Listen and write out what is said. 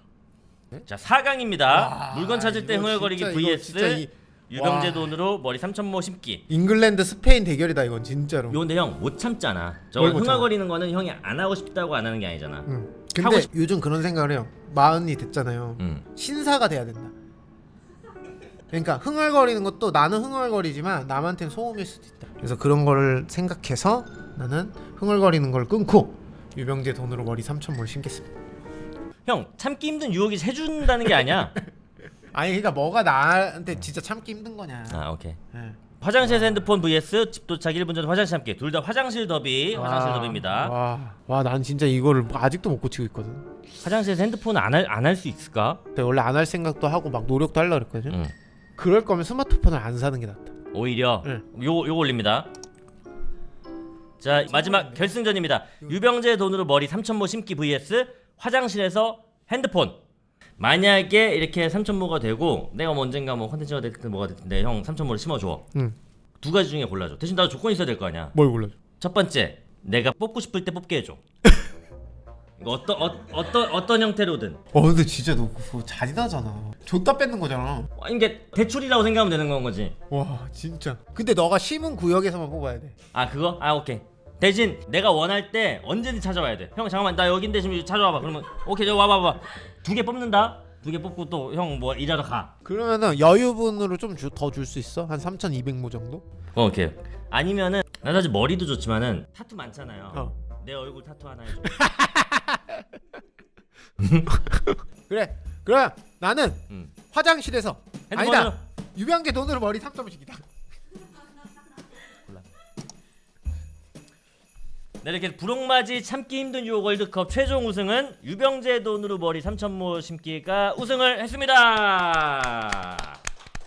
자 4강입니다 와, 물건 찾을 때 이거 흥얼거리기 진짜, 이거 vs 진짜 이- 유병재 와. 돈으로 머리 3천모 심기 잉글랜드 스페인 대결이다 이건 진짜로. 요 근데 형 못 참잖아 저뭘못 참아? 흥얼거리는 거는 형이 안 하고 싶다고 안 하는 게 아니잖아 응. 하고 근데 싶- 요즘 그런 생각을 해요. 마흔이 됐잖아요. 음. 신사가 돼야 된다. 그러니까 흥얼거리는 것도 나는 흥얼거리지만 남한테는 소음일 수도 있다. 그래서 그런 거를 생각해서 나는 흥얼거리는 걸 끊고 유병재 돈으로 머리 3천 몰 심겠습니다. 형 참기 힘든 유혹이 해준다는 게 아니야 아니 그러니까 뭐가 나한테 진짜 참기 힘든 거냐. 아 오케이 예. 화장실에서 핸드폰 vs 집 도착 1분 전 화장실 참기 둘다 화장실 더비 화장실 와, 더비입니다 와, 와, 난 진짜 이거를 아직도 못 고치고 있거든. 화장실에서 핸드폰 안 할 안 할 수 있을까? 근데 원래 안 할 생각도 하고 막 노력도 하려고 그랬거든요. 응. 그럴 거면 스마트폰을 안 사는 게 낫다. 오히려 응. 요 요거 올립니다. 자 마지막 결승전입니다. 유병재 돈으로 머리 3천모 심기 vs 화장실에서 핸드폰. 만약에 이렇게 삼천모가 되고 내가 뭐 언젠가 뭐 컨텐츠가 됐든 뭐가 됐든 형 삼천모를 심어줘. 응. 두 가지 중에 골라줘. 대신 나도 조건이 있어야 될 거 아니야. 뭘 골라줘? 첫 번째, 내가 뽑고 싶을 때 뽑게 해줘. 이거 어떤 어, 어떤 어떤 형태로든. 어 근데 진짜 너 그거 잔인하잖아. 존나 뺏는 거잖아. 아니, 이게 대출이라고 생각하면 되는 건 거지. 와 진짜. 근데 너가 심은 구역에서만 뽑아야 돼. 아 그거? 아 오케이. 대신 내가 원할 때 언제든 찾아와야 돼. 형 잠깐만 나 여긴데 지금 찾아와봐. 그러면 오케이 저 와봐봐. 두 개 뽑는다. 두 개 뽑고 또 형 뭐 일하러 가. 그러면은 여유분으로 좀 더 줄 수 있어? 한 3,200모 정도? 어, 오케이. 아니면은 나 사실 머리도 좋지만은 타투 많잖아요. 어. 내 얼굴 타투 하나 해줘. 그래. 그럼 나는 응. 화장실에서 핸드폰으로. 아니다. 유병재 돈으로 머리 3점씩이다. 네, 이렇게 부록맞이 참기 힘든 유혹 월드컵 최종 우승은 유병재 돈으로 머리 3천모 심기가 우승을 했습니다.